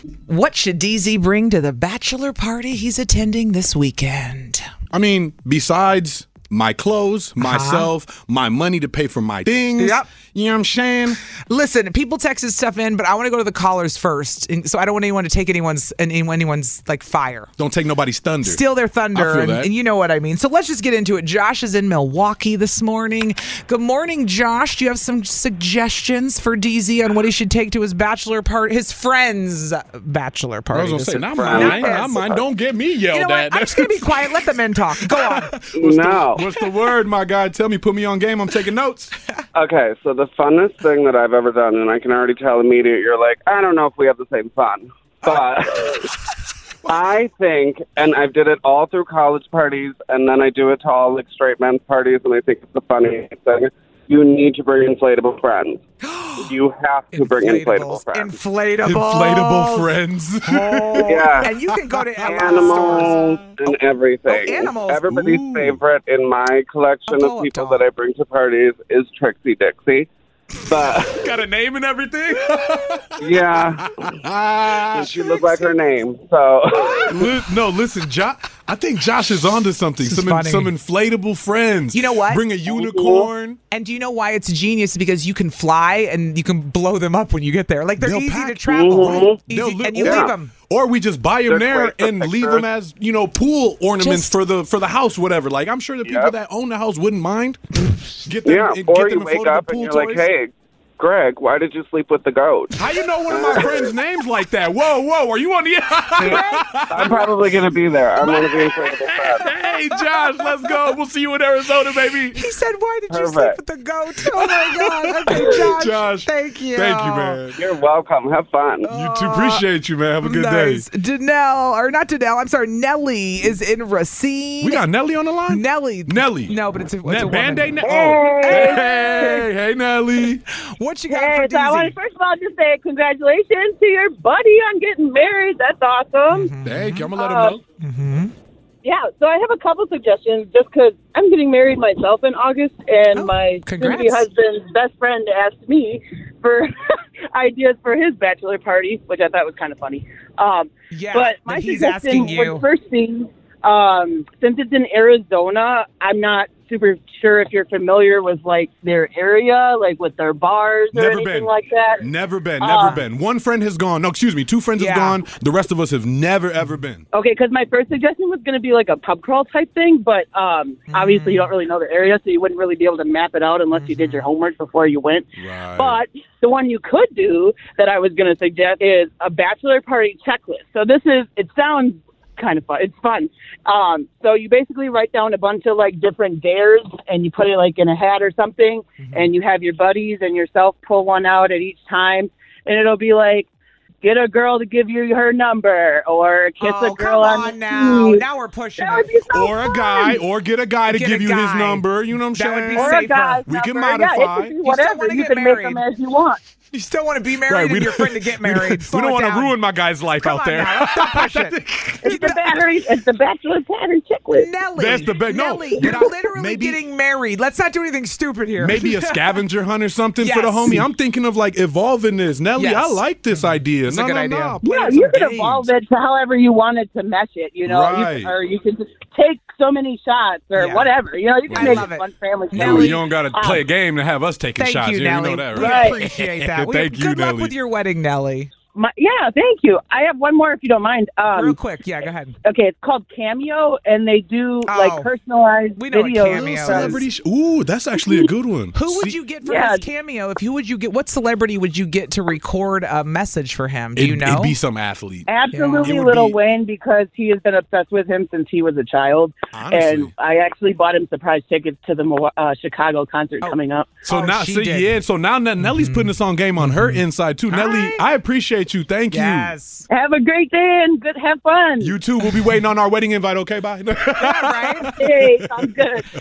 What should DZ bring to the bachelor party he's attending this weekend? I mean, besides my clothes, Uh-huh. myself, my money to pay for my things. Yep. You know what I'm saying? Listen, people texted stuff in, but I want to go to the callers first. And so I don't want anyone to take anyone's and anyone's like fire. Don't take nobody's thunder. Steal their thunder. I feel and, that. and you know what I mean. So let's just get into it. Josh is in Milwaukee this morning. Good morning, Josh. Do you have some suggestions for DZ on what he should take to his bachelor party, his friends' bachelor party? I was gonna this say, not Friday? mine, not mine. Don't get me yelled You know at. what? I'm just gonna be quiet. Let the men talk. Go on. What's No. The, what's the word, my guy? Tell me, put me on game. I'm taking notes. Okay, so the funnest thing that I've ever done, and I can already tell immediately, you're like, I don't know if we have the same fun, but I think, and I've did it all through college parties, and then I do it to all like straight men's parties, and I think it's the funniest thing. You need to bring inflatable friends. You have to bring inflatable friends. Inflatable. Inflatable friends. yeah. And you can go to animals and everything. Oh, animals. Everybody's favorite in my collection of people that I bring to parties is Trixie Dixie. But Got a name and everything. yeah, Ah, And she looked like her name. So Li- no, listen, Josh. I think Josh is onto something. Some in- funny. some inflatable friends. You know what? Bring a Uh-huh. unicorn. And do you know why it's genius? Because you can fly and you can blow them up when you get there. Like they're easy to travel. Uh-huh. Easy- They'll li- and you or- leave them. Or we just buy They're them there great for and leave pictures. them as you know pool ornaments Just- for the for the house, whatever. Like I'm sure the people Yep. that own the house wouldn't mind. Get them, yeah, and or get you them wake inflatable up and pool you're like, toys. hey, Greg, why did you sleep with the goat? How you know one of my friends' names like that? Whoa, whoa, are you on the? I'm probably gonna be there. I'm gonna be incredible. hey, Josh, let's go. We'll see you in Arizona, baby. He said, "Why did you sleep Perfect. with the goat?" Oh my god! Okay, Josh. thank you. Thank you, man. You're welcome. Have fun. You too. Appreciate you, man. Have a good Oh. Nice. day. Danelle, or not Danelle, I'm sorry, Nellie is in Racine. We got Nelly on the line. Nelly. Nelly. No, but it's a, it's Net a woman. Band-Aid. Ne- oh. Hey. hey, hey, Nelly. What you got hey, so I want to first of all just say congratulations to your buddy on getting married. That's awesome. Mm-hmm. Thank you. I'm gonna let Uh, him know. Yeah, so I have a couple suggestions just 'cause I'm getting married myself in August, and Oh, my soon-to-be congrats. husband's best friend asked me for ideas for his bachelor party, which I thought was kind of funny. Um, Yeah, but that my he's suggestion asking you. would first be um, since it's in Arizona, I'm not super sure if you're familiar with like their area, like with their bars or Never anything been. like that. Never been, never Uh, Ah. been. One friend has gone. No, excuse me, two friends Yeah. have gone. The rest of us have never ever been. Okay, because my first suggestion was going to be like a pub crawl type thing, but um, obviously you don't really know the area, so you wouldn't really be able to map it out unless you did your homework before you went. But the one you could do that I was going to suggest is a bachelor party checklist. So this is, it sounds kind of fun. It's fun. Um, so you basically write down a bunch of like different dares and you put it like in a hat or something, Mm-hmm. and you have your buddies and yourself pull one out at each time, and it'll be like, Get a girl to give you her number, or kiss Oh, a girl on come on the now. cheek. Now we're pushing That would it. be so Or a guy, or get a guy to Get give a you his guy. number. You know what I'm That would saying? be Or a safer. guy's we can number. Yeah, it could modify. be You still whatever. wanna You get can make them married. as you want. You still want to be married and your friend to get married. we Slow don't it want to down. ruin my guy's life out there. it's the battery. It's the bachelor pattern checklist. Nelly, That's the ba- no. Nelly, you're literally getting married. Let's not do anything stupid here. Maybe a scavenger hunt or something for the Yes. homie. I'm thinking of like evolving this. Nelly, I Yes. Mm-hmm. like this idea. It's a no, good no, idea. no. Yeah, you could evolve it to however you wanted to mesh it, you know, You- Right. or you could just take so many shots or Yeah. whatever, you know, you can Yeah. I make love it fun family. Nelly, you don't got to um, play a game to have us taking thank shots. you, know Nelly. that, We right? appreciate that. We- Thank you, Good luck Nelly. with your wedding, Nelly. My, yeah, thank you. I have one more if you don't mind. Um, Real quick, yeah, go ahead. Okay, it's called Cameo, and they do Oh. like personalized We know what videos. Cameo is. Celebrity sh- Ooh, that's actually a good one. Who would you get for Yeah. his cameo? If who would you get? What celebrity would you get to record a message for him? Do you It'd- know? It'd be some athlete. Absolutely, It would Little be- Wayne, because he has been obsessed with him since he was a child. Honestly. And I actually bought him surprise tickets to the Milwa- uh, Chicago Oh. concert coming up. So now, see, yeah. So now Ne- Nelly's Mm-hmm. putting this on game on her inside too. Nelly, I appreciate you. Thank yes. Have a great day and good. Have fun. you. You too. We'll be waiting on our wedding invite. Okay, bye. Hey, I'm good.